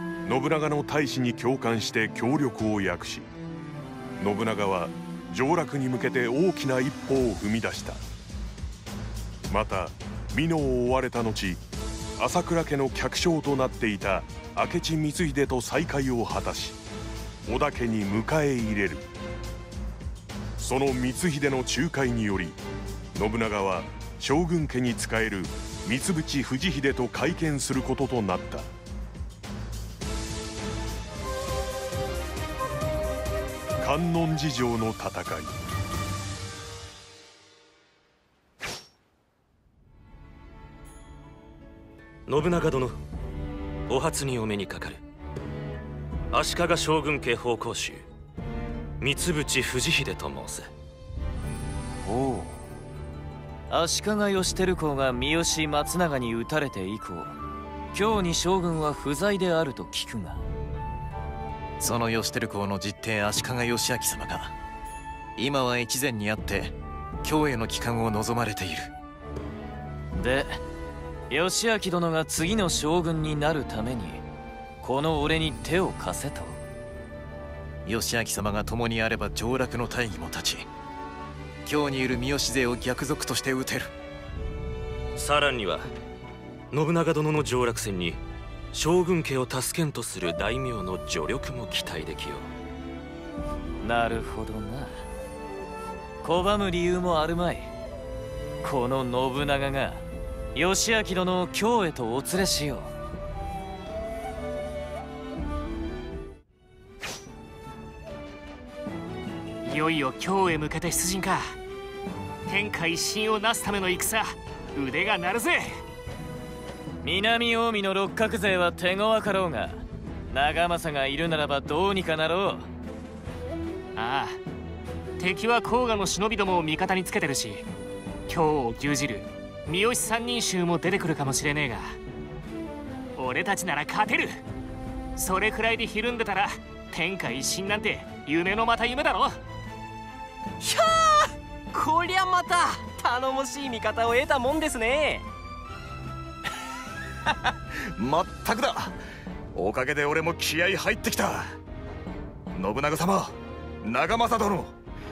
信長の大使に共感して協力を約し信長は上洛に向けて大きな一歩を踏み出した。また美濃を追われた後朝倉家の客商となっていた明智光秀と再会を果たし織田家に迎え入れる。その光秀の仲介により信長は将軍家に仕える三淵藤秀と会見することとなった。観音寺城の戦い。信長殿お初にお目にかかる足利将軍家奉公衆三淵藤秀と申すおう足利義輝公が三好松永に討たれて以降今日に将軍は不在であると聞くが。その義輝公の実弟足利義昭様が今は越前にあって京への帰還を望まれている。で義明殿が次の将軍になるためにこの俺に手を貸せと。義明様が共にあれば上洛の大義も立ち京にいる三好勢を逆賊として討てる。さらには信長殿の上洛戦に将軍家を助けんとする大名の助力も期待できよう。なるほどな。拒む理由もあるまい。この信長が義明殿を京へとお連れしよう。いよいよ京へ向けて出陣か天下一新をなすための戦。腕が鳴るぜ。南近江の六角勢は手強かろうが長政がいるならばどうにかなろう。ああ敵は甲賀の忍びどもを味方につけてるし京を牛耳る三好三人衆も出てくるかもしれねえが俺たちなら勝てる。それくらいでひるんでたら天下一新なんて夢のまた夢だろ。ひゃーこりゃまた頼もしい味方を得たもんですね。まったくだ。おかげで俺も気合入ってきた。信長様長政殿